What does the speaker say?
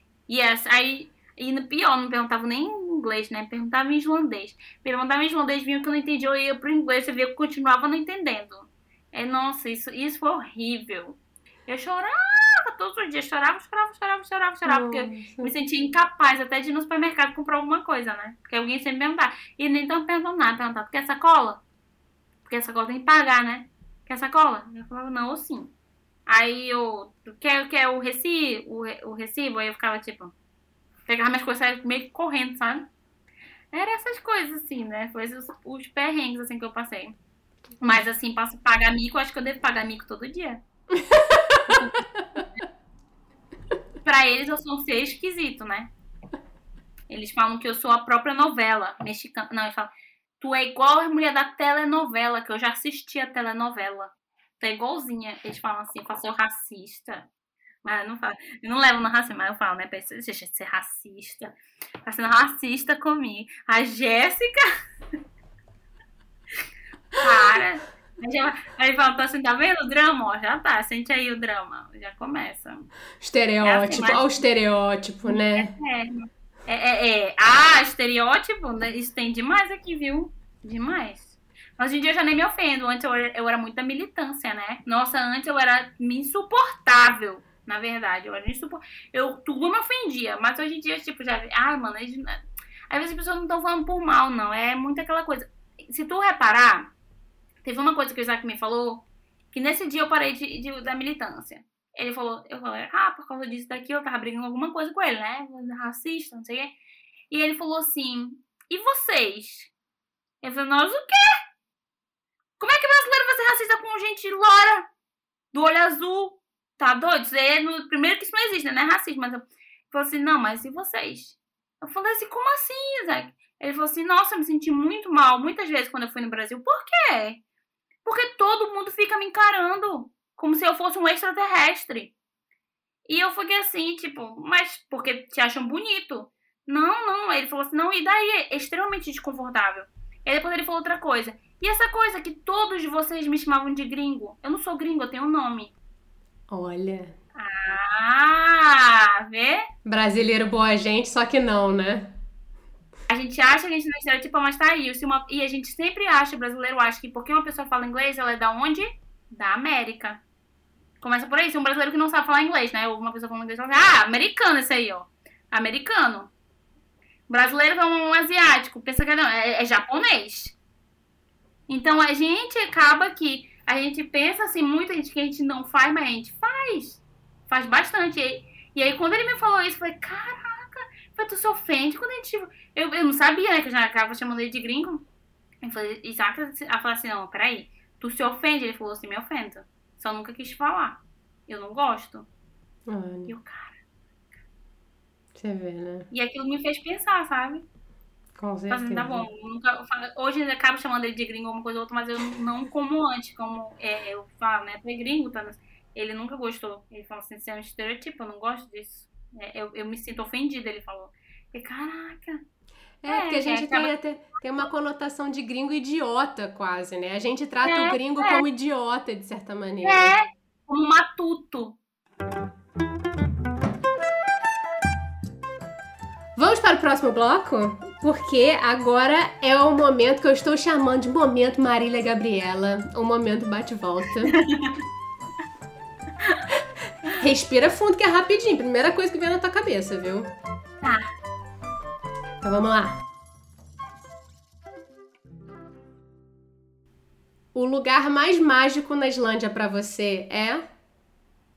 yes. Aí, e no pior, não perguntava nem inglês, né? Perguntava em islandês. Perguntava em islandês, vinha que eu não entendia, eu ia pro inglês, você via que eu continuava não entendendo. É, nossa, isso, isso foi horrível. Eu chorava todos os dias, chorava, chorava, chorava, chorava, chorava, porque eu me sentia incapaz até de ir no supermercado comprar alguma coisa, né? Porque alguém sempre perguntava. E nem tão perguntando nada, perguntava, quer sacola? Porque a sacola tem que pagar, né? Quer sacola? Eu falava, não, ou sim. Aí eu, quer, quer o recibo? O, o recibo? Aí eu ficava tipo, pegava minhas coisas meio que correndo, sabe? Era essas coisas, assim, né? Foi os, os perrengues, assim, que eu passei. Mas, assim, passo pagar mico, acho que eu devo pagar mico todo dia. pra eles eu sou um ser esquisito, né? Eles falam que eu sou a própria novela mexicana. Não, eles falam, tu é igual a mulher da telenovela, que eu já assisti a telenovela. Tu é igualzinha. Eles falam assim, eu sou racista. Mas eu não falo, eu não levo no racismo, mas eu falo, né? Pra ser racista. Tá sendo racista comigo. A Jéssica. Para. Aí fala, tá assim, tá vendo o drama? Ó, já tá, sente aí o drama. Já começa. Estereótipo, é assim, o estereótipo, né? É, é, é, é. Ah, estereótipo, né? isso tem demais aqui, viu? Demais. Hoje em dia eu já nem me ofendo. Antes eu, eu era muita militância, né? Nossa, antes eu era insuportável, na verdade. Eu era insuportável. Eu, tudo me ofendia. Mas hoje em dia, tipo, já. Ai, mano, às vezes as pessoas não estão falando por mal, não. É muito aquela coisa. Se tu reparar Teve uma coisa que o Isaac me falou, que nesse dia eu parei de, de, da militância. Ele falou, eu falei, ah, por causa disso daqui eu tava brigando alguma coisa com ele, né? Racista, não sei o quê. E ele falou assim, e vocês? Eu falei, nós o quê? Como é que brasileiro vai ser racista com gente loura, do olho azul? Tá doido? Isso é no, primeiro que isso não existe, né? Não é racismo, mas eu falei assim, não, mas e vocês? Eu falei assim, como assim, Isaac? Ele falou assim, nossa, eu me senti muito mal muitas vezes quando eu fui no Brasil. Por quê? Porque todo mundo fica me encarando como se eu fosse um extraterrestre. E eu fiquei assim, tipo, mas porque te acham bonito. Não, não. Ele falou assim, não, e daí? É extremamente desconfortável. E depois ele falou outra coisa. E essa coisa que todos vocês me chamavam de gringo. Eu não sou gringo, eu tenho um nome. Olha. Ah, vê? Brasileiro boa gente, só que não, né? Gente acha que a gente não é estereotipa, mas tá aí. Uma, e a gente sempre acha, o brasileiro acha que porque uma pessoa fala inglês, ela é da onde? Da América. Começa por aí. Se um brasileiro que não sabe falar inglês, né? Ou uma pessoa falando inglês, fala ah, americano esse aí, ó. Americano. Brasileiro é um asiático. Pensa que é, não, é, é japonês. Então a gente acaba que a gente pensa assim, muita gente que a gente não faz, mas a gente faz. Faz bastante. E, aí quando ele me falou isso, eu falei, caraca tu se ofende quando a gente. Eu, eu não sabia, né? Que eu já acaba chamando ele de gringo. Eu falei, Isaac, ela falou assim: não, peraí. Tu se ofende? Ele falou assim: me ofendo. Só nunca quis falar. Eu não gosto. Olha. E o cara. Você vê, né? E aquilo me fez pensar, sabe? Com certeza. Assim, tá bom. Nunca, hoje eu acabo chamando ele de gringo uma coisa ou outra, mas eu não como antes, como é, eu falo, né? Tu é gringo, tá? Ele nunca gostou. Ele falou assim, isso é um estereotipo, eu não gosto disso. É, eu, eu me sinto ofendida, ele falou. E, caraca, é, porque a gente é, tem, até, tem uma conotação de gringo idiota, quase, né? A gente trata é, o gringo é. como idiota, de certa maneira. É, como matuto. Vamos para o próximo bloco? Porque agora é o momento que eu estou chamando de momento Marília Gabriela, o momento bate-volta. Respira fundo que é rapidinho, primeira coisa que vem na tua cabeça, viu? Tá. Então vamos lá. O lugar mais mágico na Islândia para você é?